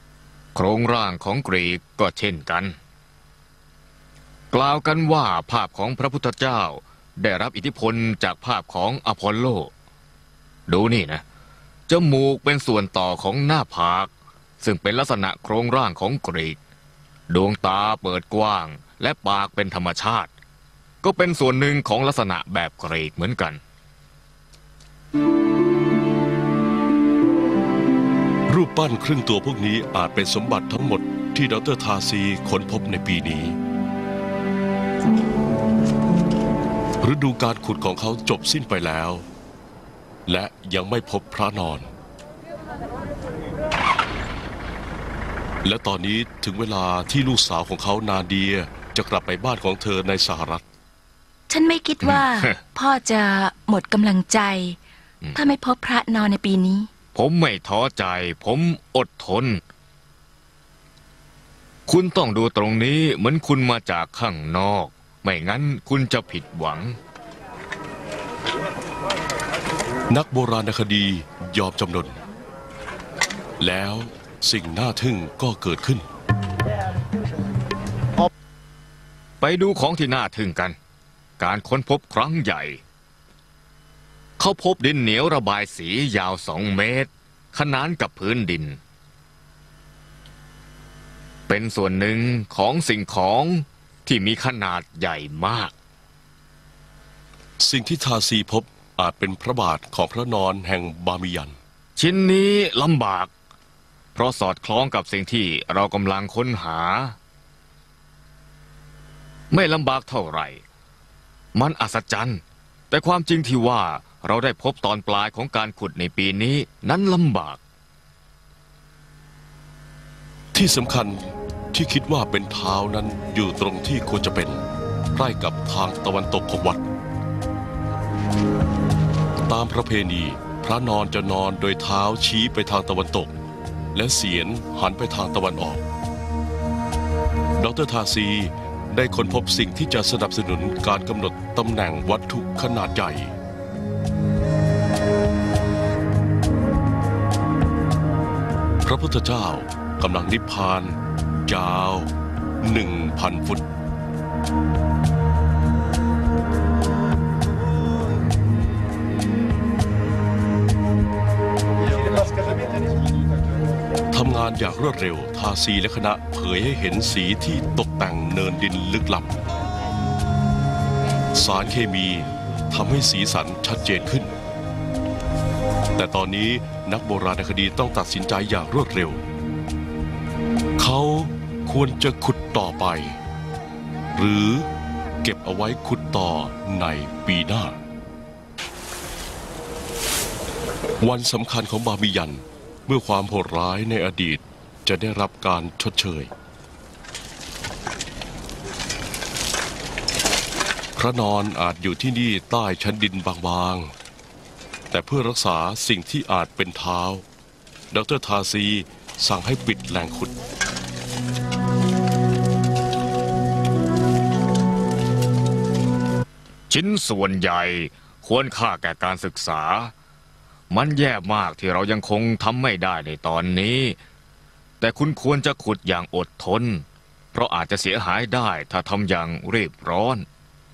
โครงร่างของกรีกก็เช่นกัน กล่าวกันว่าภาพของพระพุทธเจ้าได้รับอิทธิพลจากภาพของอพอลโล ดูนี่นะ จมูกเป็นส่วนต่อของหน้าผาก ซึ่งเป็นลักษณะโครงร่างของกรีก ดวงตาเปิดกว้างและปากเป็นธรรมชาติ ก็เป็นส่วนหนึ่งของลักษณะแบบกรีกเหมือนกัน รูปปั้นครึ่งตัวพวกนี้อาจเป็นสมบัติทั้งหมดที่ดรทาซีค้นพบในปีนี้ ฤดูการขุดของเขาจบสิ้นไปแล้ว และยังไม่พบพระนอน และตอนนี้ถึงเวลาที่ลูกสาวของเขานาเดียจะกลับไปบ้านของเธอในสหรัฐ ฉันไม่คิดว่า พ่อจะหมดกำลังใจ ถ้าไม่พบพระนอนในปีนี้ ผมไม่ท้อใจ ผมอดทน คุณต้องดูตรงนี้เหมือนคุณมาจากข้างนอก ไม่งั้นคุณจะผิดหวัง นักโบราณคดียอมจำนน แล้วสิ่งน่าทึ่งก็เกิดขึ้น ไปดูของที่น่าทึ่งกัน การค้นพบครั้งใหญ่ เขาพบดินเหนียวระบายสียาวสองเมตร ขนานกับพื้นดิน เป็นส่วนหนึ่งของสิ่งของที่มีขนาดใหญ่มาก สิ่งที่ทาซีพบอาจเป็นพระบาทของพระนอนแห่งบามิยัน ชิ้นนี้ลำบาก เพราะสอดคล้องกับสิ่งที่เรากำลังค้นหา ไม่ลำบากเท่าไหร่ มันอัศจรรย์ แต่ความจริงที่ว่า เราได้พบตอนปลายของการขุดในปีนี้นั้นลำบาก ที่สำคัญที่คิดว่าเป็นเท้านั้นอยู่ตรงที่ควรจะเป็นใกล้กับทางตะวันตกของวัด ตามประเพณี พระนอนจะนอนโดยเท้าชี้ไปทางตะวันตก และเสียนหันไปทางตะวันออก ดรทาซีได้ค้นพบสิ่งที่จะสนับสนุนการกำหนดตำแหน่งวัตถุขนาดใหญ่ ระพุทธเจ้ากำลังนิพพาน ยาวหนึ่งพันฟุต ทำงานอย่างรวดเร็ว ทาสีและคณะเผยให้เห็นสีที่ตกแต่งเนินดินลึกลับ สารเคมีทำให้สีสันชัดเจนขึ้น แต่ตอนนี้นักโบราณคดีต้องตัดสินใจอย่างรวดเร็ว เขาควรจะขุดต่อไป หรือเก็บเอาไว้ขุดต่อในปีหน้า วันสำคัญของบาบิยัน เมื่อความโหดร้ายในอดีตจะได้รับการชดเชย พระนอนอาจอยู่ที่นี่ใต้ชั้นดินบางๆ แต่เพื่อรักษาสิ่งที่อาจเป็นเท้า ดรทาซีสั่งให้ปิดแหล่งขุด ชิ้นส่วนใหญ่ควรค่าแก่การศึกษา มันแย่มากที่เรายังคงทำไม่ได้ในตอนนี้ แต่คุณควรจะขุดอย่างอดทน เพราะอาจจะเสียหายได้ถ้าทำอย่างรีบร้อน